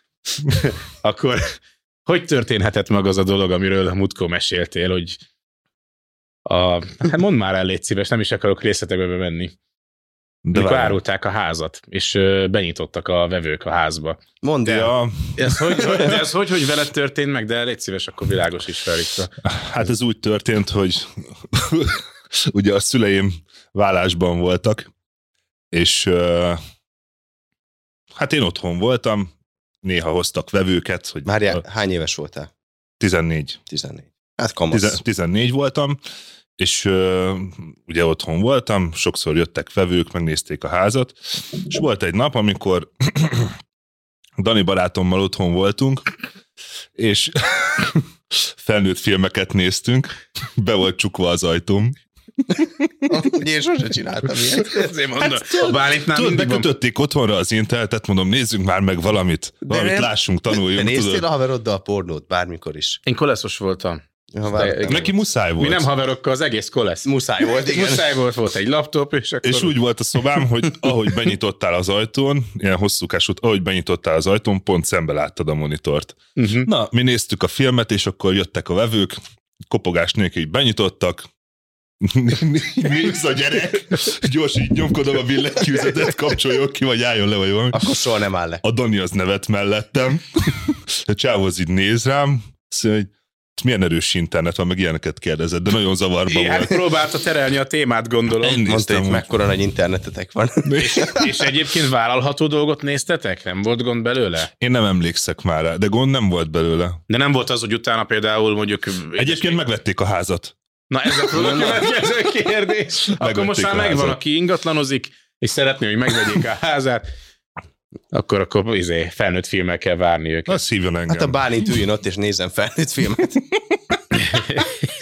akkor hogy történhetett meg az a dolog, amiről a múltkor meséltél, hogy a, hát mondd már el, légy szíves, nem is akarok részletekbe menni. De Mikor várj. árulták a házat, és ö, benyitottak a vevők a házba. Mondd el. Ja, Ez hogy, hogy, de ez hogy, hogy veled történt meg, de légy szíves, akkor világos is fel itt a- hát ez úgy történt, hogy ugye a szüleim vállásban voltak, és ö, hát én otthon voltam, néha hoztak vevőket, hogy Mária, hány éves voltál? 14 14. Hát kamasz. Tizen- 14 voltam, és ö, ugye otthon voltam, sokszor jöttek vevők, megnézték a házat, és volt egy nap, amikor Dani barátommal otthon voltunk, és felnőtt filmeket néztünk, be volt csukva az ajtóm. Amúgy én sose csináltam ilyet. Ezért mondom, a Bálintnál Hát Tudod, mindig van bekötötték otthonra az internetet, mondom, nézzünk már meg valamit, valamit nem. lássunk, Te tanuljunk, néztél tudod. a haveroddal pornót bármikor is? Én koleszos voltam. Ha vártál. Neki muszáj Mi volt. nem haverokkal, az egész kolesz. Muszáj volt, igen. Muszáj volt, volt egy laptop, és akkor... És úgy volt a szobám, hogy ahogy benyitottál az ajtón, ilyen hosszúkás út, ahogy benyitottál az ajtón, pont szembe láttad a monitort. Mhm. Uh-huh. Na, mi néztük a filmet, és akkor jöttek a vevők, kopogás nélkül így benyitottak, Nézz a gyerek, gyors így nyomkodom a billentyűzetet, kapcsoljon ki, vagy álljon le, vagy valami. Akkor soha nem áll le. A Dani az nevet mellettem, a csáv az így néz rám, szóval, hogy milyen erős internet van, meg ilyeneket kérdezett, de nagyon zavarba Igen, volt. Hát próbálta terelni a témát, gondolom. Én Mondta, néztem, hogy hogy mekkora nagy internetetek van. És, és egyébként vállalható dolgot néztetek? Nem volt gond belőle? én nem emlékszek már rá, de gond nem volt belőle. De nem volt az, hogy utána például mondjuk... Egyébként megvették a házat. Na ez a következő kérdés. Akkor Megvették most már a megvan, házat. aki ingatlanozik, és szeretné, hogy megvegyék a házát, akkor akkor izé, felnőtt filmmel kell várni őket. Azt hívjon engem. Hát a Bálint üljön ott, és nézem felnőtt filmet.